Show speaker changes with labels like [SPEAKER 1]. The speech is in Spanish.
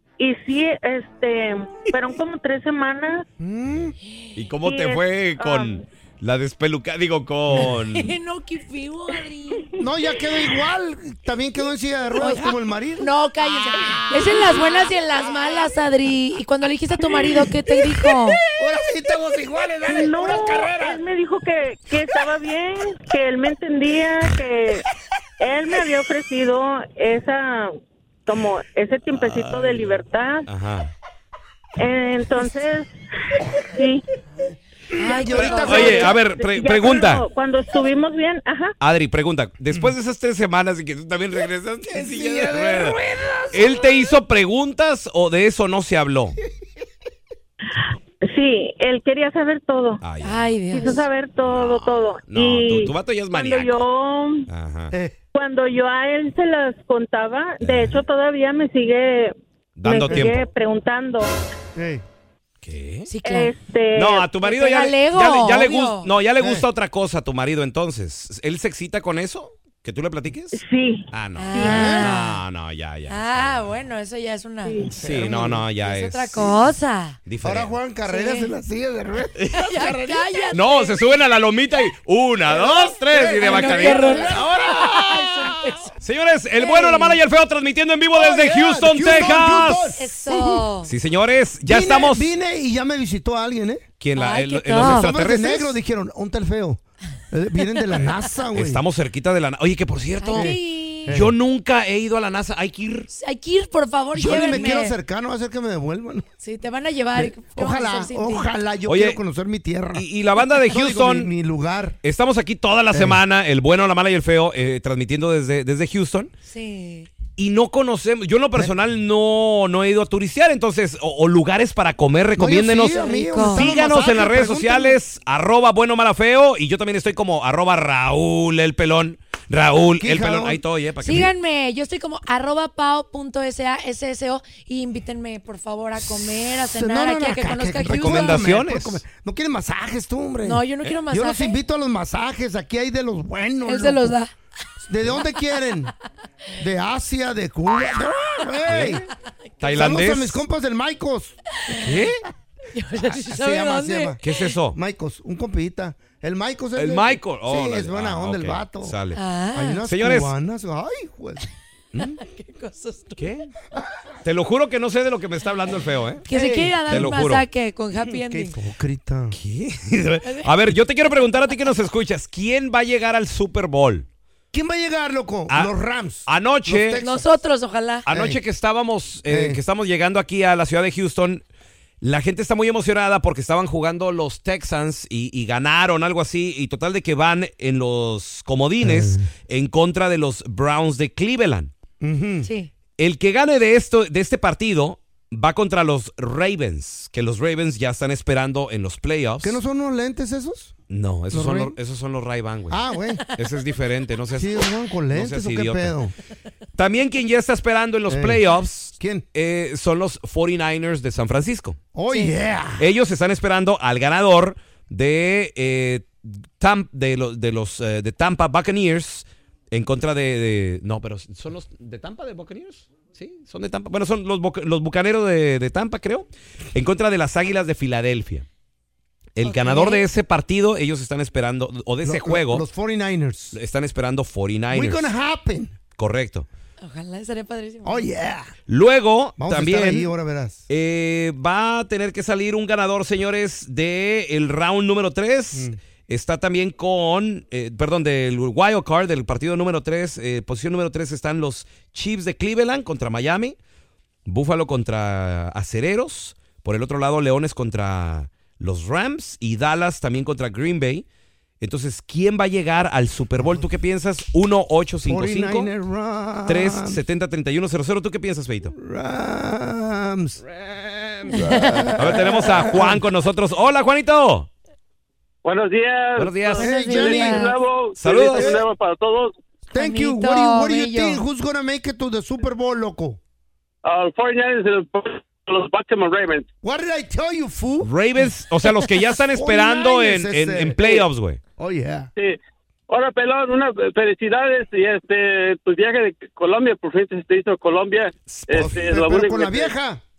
[SPEAKER 1] y sí, este, fueron como tres semanas.
[SPEAKER 2] ¿Y cómo
[SPEAKER 1] Sí,
[SPEAKER 2] te
[SPEAKER 1] es,
[SPEAKER 2] fue con la despeluca? Digo, con...
[SPEAKER 3] no, qué feo, Adri.
[SPEAKER 4] No, ya quedó igual. También quedó en silla de ruedas como el marido.
[SPEAKER 3] No, cállense. Es en las buenas y en las malas, Adri. ¿Y cuando le dijiste a tu marido qué te dijo?
[SPEAKER 4] Ahora sí estamos iguales, dale,
[SPEAKER 1] No,
[SPEAKER 4] puras carreras.
[SPEAKER 1] él me dijo que, que estaba bien, que él me entendía, que él me había ofrecido esa como ese tiempecito de libertad.
[SPEAKER 2] Ajá.
[SPEAKER 1] Eh, Entonces, sí.
[SPEAKER 2] Oye, a ver, pre-
[SPEAKER 1] Ya
[SPEAKER 2] pregunta.
[SPEAKER 1] Cuando, cuando estuvimos bien, ajá.
[SPEAKER 2] Adri, pregunta, después de esas tres semanas y que tú también regresaste en silla de ruedas, ¿él te hizo preguntas o de eso no se habló?
[SPEAKER 1] Sí, él quería saber todo.
[SPEAKER 2] Ay,
[SPEAKER 3] Dios.
[SPEAKER 1] Quiso saber todo, todo.
[SPEAKER 2] No,
[SPEAKER 1] y
[SPEAKER 2] tu, tu vato ya es
[SPEAKER 1] cuando
[SPEAKER 2] maníaco.
[SPEAKER 1] yo
[SPEAKER 2] Ajá.
[SPEAKER 1] Cuando yo a él se las contaba, de hecho todavía me sigue
[SPEAKER 2] Dando
[SPEAKER 1] me sigue
[SPEAKER 2] tiempo.
[SPEAKER 1] preguntando.
[SPEAKER 2] ¿Qué?
[SPEAKER 3] Sí,
[SPEAKER 1] Este,
[SPEAKER 2] No, a tu marido ya, le-
[SPEAKER 1] pega al
[SPEAKER 2] ya le- ya le
[SPEAKER 1] ego,
[SPEAKER 2] gus-
[SPEAKER 1] obvio.
[SPEAKER 2] no, ya le gusta otra cosa a tu marido entonces. ¿Él se excita con eso? ¿Que tú le platiques?
[SPEAKER 1] Sí.
[SPEAKER 2] Ah, no. No, no, ya, ya.
[SPEAKER 3] Ah, bueno, eso ya es una...
[SPEAKER 2] Sí, no, no, ya es.
[SPEAKER 3] Es otra cosa.
[SPEAKER 2] diferente.
[SPEAKER 4] Juegan carreras
[SPEAKER 3] Sí.
[SPEAKER 4] en las sillas de ruedas.
[SPEAKER 3] Ya cállate.
[SPEAKER 2] No, se suben a la lomita y una, dos, tres y de bacadilla. Señores, el bueno, la mala y el feo transmitiendo en vivo Oh,
[SPEAKER 4] Oh,
[SPEAKER 2] desde Houston, Texas.
[SPEAKER 3] Eso.
[SPEAKER 2] Sí, señores, ya
[SPEAKER 4] Vine-
[SPEAKER 2] estamos.
[SPEAKER 4] Vine y ya me visitó alguien, ¿eh?
[SPEAKER 2] ¿Quién, la- Ay, el- qué el- los
[SPEAKER 4] Hombres de
[SPEAKER 2] extraterrestres?
[SPEAKER 4] negro dijeron, un tal feo. Eh, Vienen de la NASA, güey.
[SPEAKER 2] Estamos cerquita de la. na- Oye, que por cierto, yo nunca he ido a la NASA. Hay que ir.
[SPEAKER 3] Hay que ir, por favor,
[SPEAKER 4] Yo ni me
[SPEAKER 3] llévenme.
[SPEAKER 4] quiero acercar, no va a ser que me devuelvan.
[SPEAKER 3] Sí, te van a llevar. ¿Qué vamos a
[SPEAKER 4] Ojalá,
[SPEAKER 3] hacer sin ti?
[SPEAKER 4] ojalá, yo
[SPEAKER 2] Oye,
[SPEAKER 4] quiero conocer mi tierra.
[SPEAKER 2] Y la banda de
[SPEAKER 4] No digo
[SPEAKER 2] Houston.
[SPEAKER 4] mi- lugar.
[SPEAKER 2] Estamos aquí toda la
[SPEAKER 4] Eh.
[SPEAKER 2] semana, el bueno, la mala y el feo, eh, transmitiendo desde, desde Houston.
[SPEAKER 3] Sí.
[SPEAKER 2] Y no conocemos, yo en lo personal no, no he ido a turistear, entonces, o, o lugares para comer, recomiéndenos.
[SPEAKER 4] sí, a mí, Rico. me están los
[SPEAKER 2] Síganos
[SPEAKER 4] masajes,
[SPEAKER 2] en las redes
[SPEAKER 4] pregúntame.
[SPEAKER 2] sociales, arroba bueno, mala, feo, y yo también estoy como arroba Raúl el pelón. Raúl el pelón, ahí todo, ¿eh? Para que me-
[SPEAKER 3] Síganme, yo estoy como arroba pao.sasso y invítenme, por favor, a comer, a cenar, aquí a que conozca Houston.
[SPEAKER 2] Recomendaciones.
[SPEAKER 4] Puedo comer, puedo comer. No quieren masajes tú, hombre. Eh,
[SPEAKER 3] No, yo no quiero
[SPEAKER 4] Yo los
[SPEAKER 3] masaje.
[SPEAKER 4] invito a los masajes. Aquí hay de los buenos.
[SPEAKER 3] Él se los
[SPEAKER 4] loco.
[SPEAKER 3] da.
[SPEAKER 4] ¿De dónde quieren? De Asia, de Cuba. ¡No, güey!
[SPEAKER 2] ¿Tailandés?
[SPEAKER 4] Saludos a mis compas del Maicos.
[SPEAKER 2] ¿Qué?
[SPEAKER 4] Ah,
[SPEAKER 3] sí
[SPEAKER 4] se
[SPEAKER 3] sabe
[SPEAKER 4] llama,
[SPEAKER 3] dónde.
[SPEAKER 4] se llama.
[SPEAKER 2] ¿Qué es eso?
[SPEAKER 4] Maicos, un compita. El Maicos es
[SPEAKER 2] El
[SPEAKER 4] de-
[SPEAKER 2] Michael.
[SPEAKER 4] sí,
[SPEAKER 2] Órale.
[SPEAKER 4] es buena
[SPEAKER 2] Ah,
[SPEAKER 4] onda el
[SPEAKER 2] ok.
[SPEAKER 4] vato.
[SPEAKER 2] Sale.
[SPEAKER 4] Hay unas
[SPEAKER 2] Señores,
[SPEAKER 4] cubanas. Ay, güey. ¿Mm?
[SPEAKER 3] Qué cosas tú.
[SPEAKER 2] ¿Qué? Te lo juro que no sé de lo que me está hablando el feo, ¿eh?
[SPEAKER 3] Que se quiere ir a
[SPEAKER 2] Te
[SPEAKER 3] dar
[SPEAKER 2] lo
[SPEAKER 3] un
[SPEAKER 2] juro.
[SPEAKER 3] masaje con Happy Ending.
[SPEAKER 4] hipócrita.
[SPEAKER 2] A ver, yo te quiero preguntar a ti que nos escuchas, ¿quién va a llegar al Super Bowl?
[SPEAKER 4] ¿Quién va a llegar, loco?
[SPEAKER 2] A-
[SPEAKER 4] Los Rams.
[SPEAKER 2] Ah, Anoche,
[SPEAKER 3] Nosotros, ojalá.
[SPEAKER 2] Anoche que estábamos, eh, que estamos llegando aquí a la ciudad de Houston, la gente está muy emocionada porque estaban jugando los Texans y, y ganaron algo así. Y total de que van en los comodines
[SPEAKER 4] Eh.
[SPEAKER 2] en contra de los Browns de Cleveland.
[SPEAKER 3] Sí.
[SPEAKER 2] El que gane de esto, de este partido, va contra los Ravens, que los Ravens ya están esperando en los playoffs.
[SPEAKER 4] ¿Que no son unos lentes esos?
[SPEAKER 2] No, esos
[SPEAKER 4] ¿Los
[SPEAKER 2] son, los,
[SPEAKER 4] Ravens?
[SPEAKER 2] esos son los Ray-Ban, güey.
[SPEAKER 4] Ah, güey.
[SPEAKER 2] Ese es diferente, no seas,
[SPEAKER 4] Sí, ¿no? ¿Con
[SPEAKER 2] no
[SPEAKER 4] lentes
[SPEAKER 2] seas
[SPEAKER 4] o qué
[SPEAKER 2] idiota.
[SPEAKER 4] pedo?
[SPEAKER 2] También quien ya está esperando en los
[SPEAKER 4] Eh,
[SPEAKER 2] playoffs eh, son los 49ers de San Francisco.
[SPEAKER 4] Oh, yeah.
[SPEAKER 2] Ellos están esperando al ganador de, eh, Tam- de, lo- de los eh, de Tampa Buccaneers en contra de, de- No, pero son los de Tampa, de Buccaneers. Sí, son de Tampa. Bueno, son los, Buc- los bucaneros de, de Tampa, creo. En contra de las Águilas de Filadelfia. El ganador de ese partido, ellos están esperando, o de ese
[SPEAKER 4] Lo- lo-
[SPEAKER 2] juego,
[SPEAKER 4] Los 49ers.
[SPEAKER 2] están esperando
[SPEAKER 4] We're
[SPEAKER 2] 49ers.
[SPEAKER 4] gonna happen.
[SPEAKER 2] Correcto.
[SPEAKER 3] Ojalá, estaría padrísimo.
[SPEAKER 4] Oh, yeah.
[SPEAKER 2] Luego,
[SPEAKER 4] Vamos
[SPEAKER 2] también
[SPEAKER 4] a estar ahí, ahora verás.
[SPEAKER 2] eh, va a tener que salir un ganador, señores, de el round número
[SPEAKER 4] Mm.
[SPEAKER 2] 3. Está también con, eh, perdón, del wild card, del partido número 3, posición número 3 están los Chiefs de Cleveland contra Miami, Buffalo contra Acereros, por el otro lado Leones contra los Rams y Dallas también contra Green Bay. Entonces, ¿quién va a llegar al Super Bowl? ¿Tú qué piensas? 1 8 5 5
[SPEAKER 4] 49 er, Rams.
[SPEAKER 2] 3 70 31 00. ¿Tú qué piensas, Feito?
[SPEAKER 4] Rams.
[SPEAKER 2] A ver, tenemos a Juan con nosotros. Hola, Juanito.
[SPEAKER 5] Buenos días.
[SPEAKER 2] Buenos días.
[SPEAKER 3] Pues,
[SPEAKER 4] Hey,
[SPEAKER 5] Feliz
[SPEAKER 4] Jenny.
[SPEAKER 5] año nuevo.
[SPEAKER 2] Saludos.
[SPEAKER 5] Feliz año nuevo para todos.
[SPEAKER 4] Thank you. What do you, what do you think? Who's gonna make it to the Super Bowl, loco?
[SPEAKER 5] Ah, los 49ers de los, los Baltimore Ravens.
[SPEAKER 4] What did I tell you, fool?
[SPEAKER 2] Ravens, o sea, los que ya están esperando en,
[SPEAKER 4] 49ers
[SPEAKER 2] en-
[SPEAKER 4] ese.
[SPEAKER 2] en playoffs, güey.
[SPEAKER 4] Oh, yeah.
[SPEAKER 5] Sí. Ahora, Pelón, unas felicidades. Y este, tu viaje de Colombia, por fin se te hizo Colombia. Este,
[SPEAKER 4] Pero,
[SPEAKER 5] lo
[SPEAKER 4] pero
[SPEAKER 5] único
[SPEAKER 4] con la
[SPEAKER 5] que-
[SPEAKER 4] vieja.